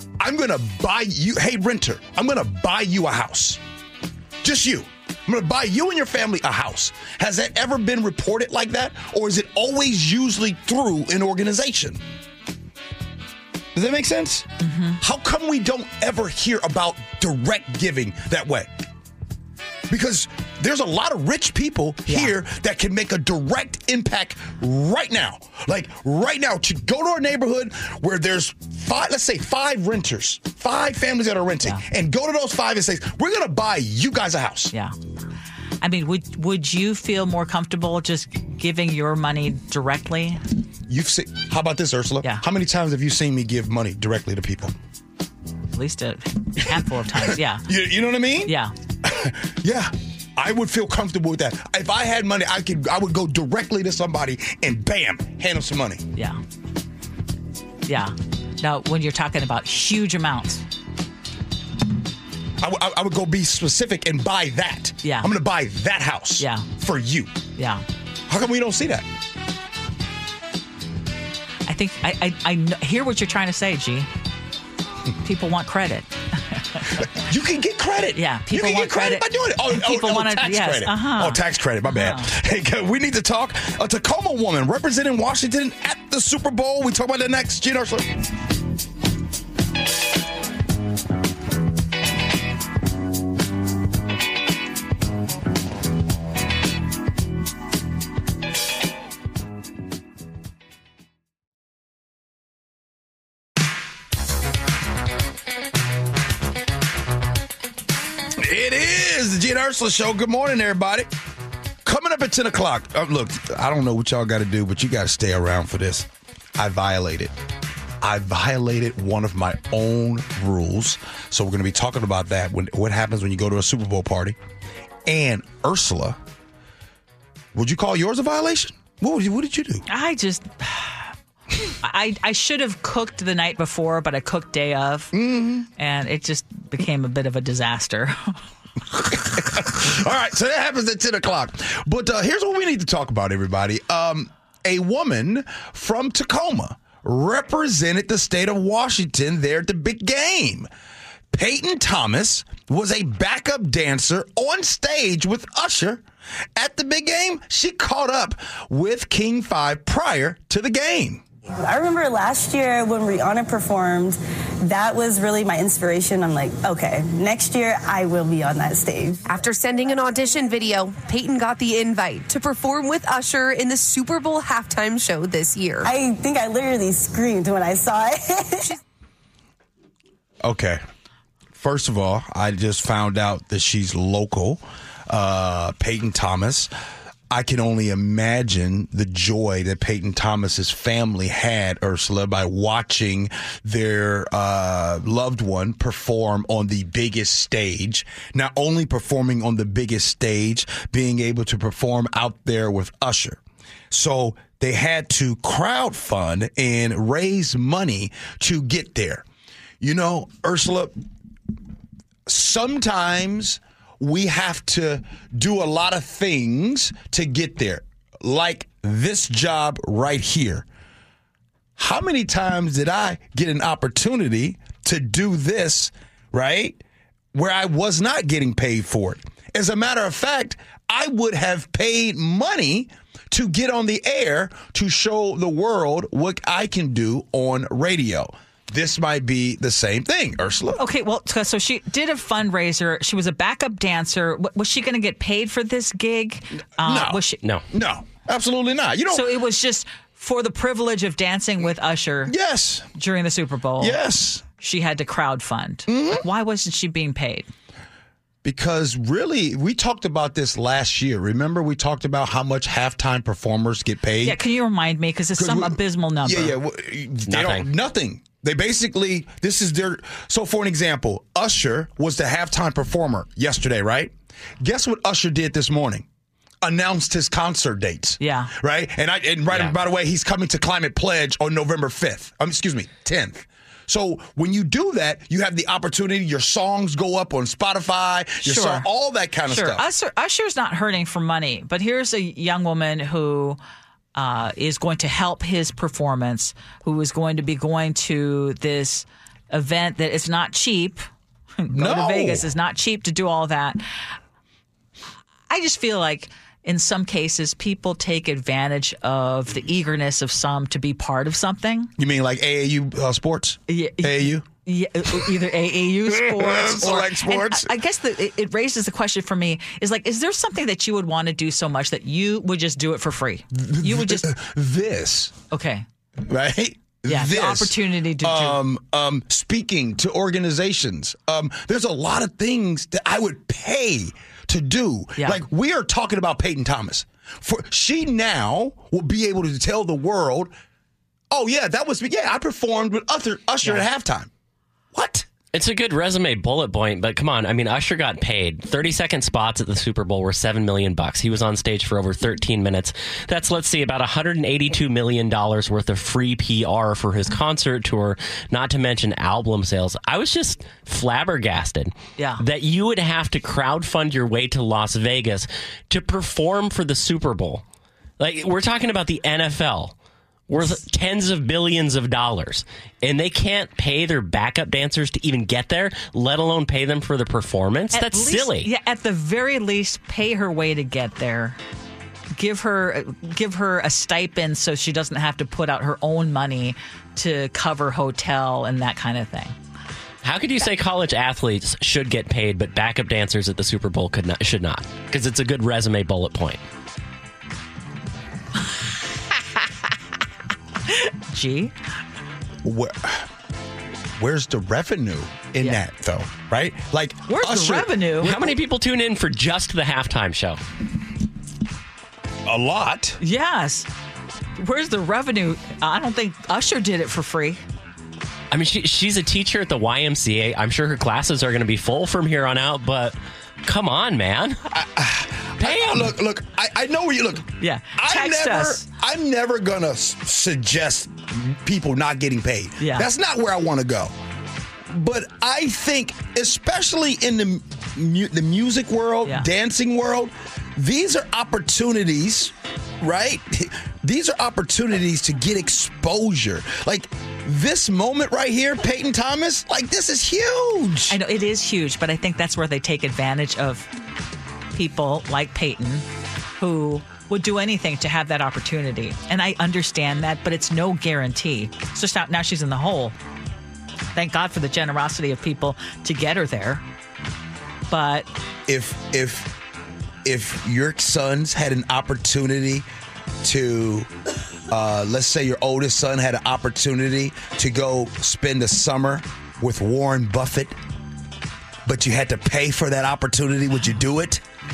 I'm going to buy you, hey, renter, I'm going to buy you a house. Just you. I'm going to buy you and your family a house. Has that ever been reported like that? Or is it always usually through an organization? Does that make sense? Mm-hmm. How come we don't ever hear about direct giving that way? Because there's a lot of rich people here that can make a direct impact right now. Like right now, to go to our neighborhood where there's five, let's say five renters, five families that are renting, and go to those five and say, "We're to buy you guys a house." Yeah. I mean, would would you feel more comfortable just giving your money directly? You've seen. How about this, Ursula? Yeah. How many times have you seen me give money directly to people? At least a handful of times. Yeah. You, you know what I mean? Yeah. Yeah. I would feel comfortable with that. If I had money, I could I would go directly to somebody and bam, hand them some money. Yeah. Yeah. Now, when you're talking about huge amounts, I would- I- I would go be specific and buy that. Yeah. I'm going to buy that house. Yeah. For you. yeah. How come we don't see that? I think I, I, I hear what you're trying to say, G. People want credit. You can get credit. Yeah, you can want get credit, credit. by doing it. Oh, And oh, people oh, wanna- tax yes, credit. uh-huh. Oh, tax credit. My bad. Hey, we need to talk. A Tacoma woman representing Washington at the Super Bowl. We talk about the next. Gene Ursula Show. Good morning, everybody. Coming up at 10 o'clock. Uh, look, I don't know what y'all got to do, but you got to stay around for this. I violated. I violated one of my own rules. So we're going to be talking about that. When, what happens when you go to a Super Bowl party? And Ursula, would you call yours a violation? What, would you, what did you do? I just. I, I should have cooked the night before, but I cooked day of, mm-hmm. and it just became a bit of a disaster. All right, so that happens at 10 o'clock. But uh, here's what we need to talk about, everybody. Um, a woman from Tacoma represented the state of Washington there at the big game. Peyton Thomas was a backup dancer on stage with Usher at the big game. She caught up with King 5 prior to the game. I remember last year when Rihanna performed, that was really my inspiration. I'm like, okay, next year I will be on that stage. After sending an audition video, Peyton got the invite to perform with Usher in the Super Bowl halftime show this year. I think I literally screamed when I saw it. Okay. First of all, I just found out that she's local, uh, Peyton Thomas. I can only imagine the joy that Peyton Thomas's family had, Ursula, by watching their uh, loved one perform on the biggest stage. Not only performing on the biggest stage, being able to perform out there with Usher. So they had to crowdfund and raise money to get there. You know, Ursula, sometimes we have to do a lot of things to get there, like this job right here. How many times did I get an opportunity to do this, right, where I was not getting paid for it? As a matter of fact, I would have paid money to get on the air to show the world what I can do on radio. This might be the same thing, Ursula. Okay, well, so so she did a fundraiser. She was a backup dancer. Was she going to get paid for this gig? Uh, no, Was she? No. no, absolutely not. You know, So it was just for the privilege of dancing with Usher yes, during the Super Bowl. yes. She had to crowdfund. Mm-hmm. Why wasn't she being paid? Because really, we talked about this last year. Remember, we talked about how much halftime performers get paid. Yeah, can you remind me? Because it's 'Cause some we- abysmal number. Yeah, yeah. well, They Nothing. don't nothing. They basically this is their. So for an example, Usher was the halftime performer yesterday, right? Guess what Usher did this morning? Announced his concert dates. Yeah. Right. And I and right Yeah. by the way, he's coming to Climate Pledge on November fifth. Um, excuse me, tenth. So when you do that, you have the opportunity. Your songs go up on Spotify. Your Sure. song, all that kind of Sure, stuff. Usher, Usher's not hurting for money, but here's a young woman who uh, is going to help his performance, who is going to be going to this event that is not cheap. Go to Vegas is not cheap to do all that. I just feel like in some cases people take advantage of the eagerness of some to be part of something. you mean like AAU uh, sports? Yeah. AAU. Yeah, either AAU sports or Select sports. I I guess the, it- it raises the question for me is like, is there something that you would want to do so much that you would just do it for free? You would just This okay, right? yeah, this. the opportunity to do. um, um, speaking to organizations. Um, there's a lot of things that I would pay to do. Yeah. Like we are talking about Peyton Thomas. For she now will be able to tell the world, "Oh yeah, that was me. yeah, I performed with Usher, Usher at halftime." What? It's a good resume bullet point, but come on. I mean, Usher got paid. 30 second spots at the Super Bowl were 7 million bucks. He was on stage for over 13 minutes. That's, let's see, about 182 million dollars worth of free PR for his concert tour, not to mention album sales. I was just flabbergasted Yeah. that you would have to crowdfund your way to Las Vegas to perform for the Super Bowl. Like, we're talking about the NFL worth tens of billions of dollars. And they can't pay their backup dancers to even get there let alone pay them for the performance. At that's least- silly. Yeah, at the very least, pay her way to get there. Give her give her a stipend so she doesn't have to put out her own money to cover hotel and that kind of thing. how could you say college athletes should get paid but backup dancers at the super bowl could not should not? Because it's a good resume bullet point Gee, Where, where's the revenue in Yeah. that though? Right? Like where's Usher- the revenue? how many people tune in for just the halftime show A lot. Yes. Where's the revenue? I don't think Usher did it for free. i mean she, she's a teacher at the ymca i'm sure her classes are going to be full from here on out but come on man pay Look, look. I, I know where you look. Yeah. I'm Text never, us. I'm never gonna suggest people not getting paid. Yeah. That's not where I want to go. But I think, especially in the mu- the music world, Yeah. dancing world, these are opportunities, right? These are opportunities to get exposure. Like this moment right here, Peyton Thomas. Like this is huge. I know it is huge, but I think that's where they take advantage of people like Peyton who would do anything to have that opportunity. And I understand that, but it's no guarantee. Now, now she's in the hole. Thank God for the generosity of people to get her there. But if if if your sons had an opportunity to uh, let's say your oldest son had an opportunity to go spend the summer with Warren Buffett, but you had to pay for that opportunity, would you do it?